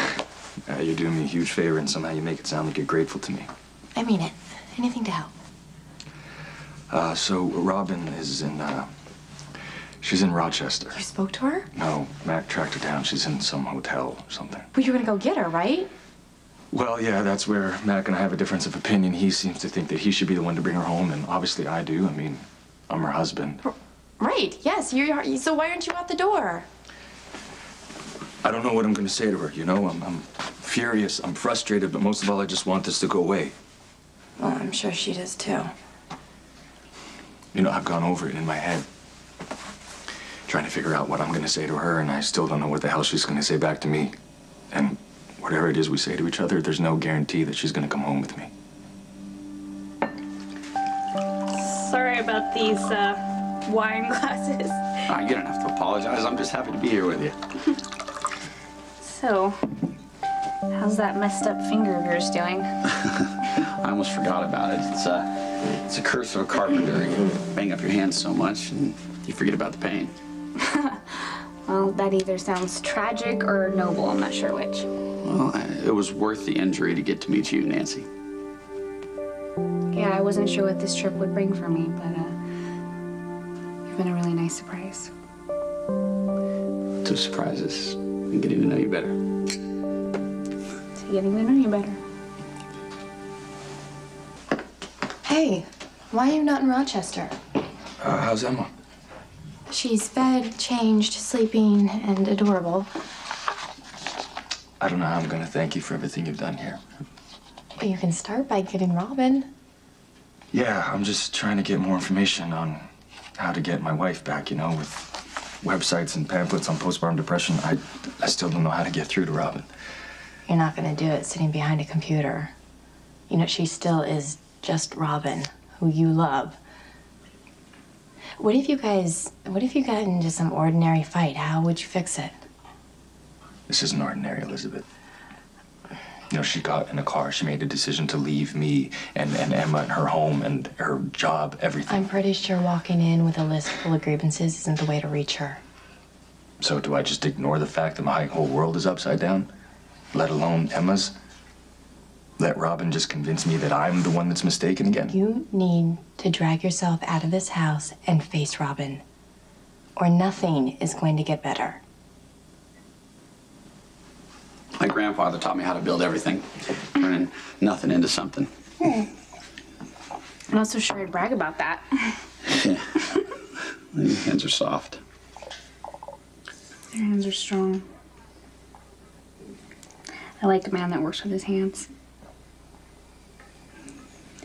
Uh, you're doing me a huge favor, and somehow you make it sound like you're grateful to me. I mean it. Anything to help. Uh, so Robin is in. Uh, she's in Rochester. You spoke to her? No, Mac tracked her down. She's in some hotel or something. Well, you're gonna go get her, right? Well, yeah, that's where Mac and I have a difference of opinion. He seems to think that he should be the one to bring her home, and obviously I do. I mean, I'm her husband. Right. Yes. You're. So why aren't you out the door? I don't know what I'm going to say to her. You know, I'm, I'm furious. I'm frustrated, but most of all, I just want this to go away. Well, I'm sure she does too. You know, I've gone over it in my head, trying to figure out what I'm going to say to her, and I still don't know what the hell she's going to say back to me. And whatever it is we say to each other, there's no guarantee that she's going to come home with me. These uh, wine glasses. Ah, you don't have to apologize. I'm just happy to be here with you. So, how's that messed up finger of yours doing? I almost forgot about it. It's a, it's a curse of a carpenter. You bang up your hands so much and you forget about the pain. Well, that either sounds tragic or noble. I'm not sure which. Well, it was worth the injury to get to meet you, Nancy. Yeah, I wasn't sure what this trip would bring for me, but uh, been a really nice surprise. To surprises and getting to know you better. To getting to know you better. Hey, why are you not in Rochester? Uh, how's Emma? She's fed, changed, sleeping, and adorable. I don't know how I'm going to thank you for everything you've done here. Well, you can start by getting Robin. Yeah, I'm just trying to get more information on how to get my wife back, you know, with websites and pamphlets on postpartum depression. I, I still don't know how to get through to Robin. You're not gonna do it sitting behind a computer. You know, she still is just Robin, who you love. What if you guys, what if you got into some ordinary fight? How would you fix it? This isn't ordinary, Elizabeth. You know, she got in a car. She made a decision to leave me and, and Emma and her home and her job, everything. I'm pretty sure walking in with a list full of grievances isn't the way to reach her. So do I just ignore the fact that my whole world is upside down? Let alone Emma's? Let Robin just convince me that I'm the one that's mistaken again? You need to drag yourself out of this house and face Robin, or nothing is going to get better. My grandfather taught me how to build everything, turning nothing into something. I'm not so sure I'd brag about that. Yeah. Your hands are soft. Your hands are strong. I like a man that works with his hands.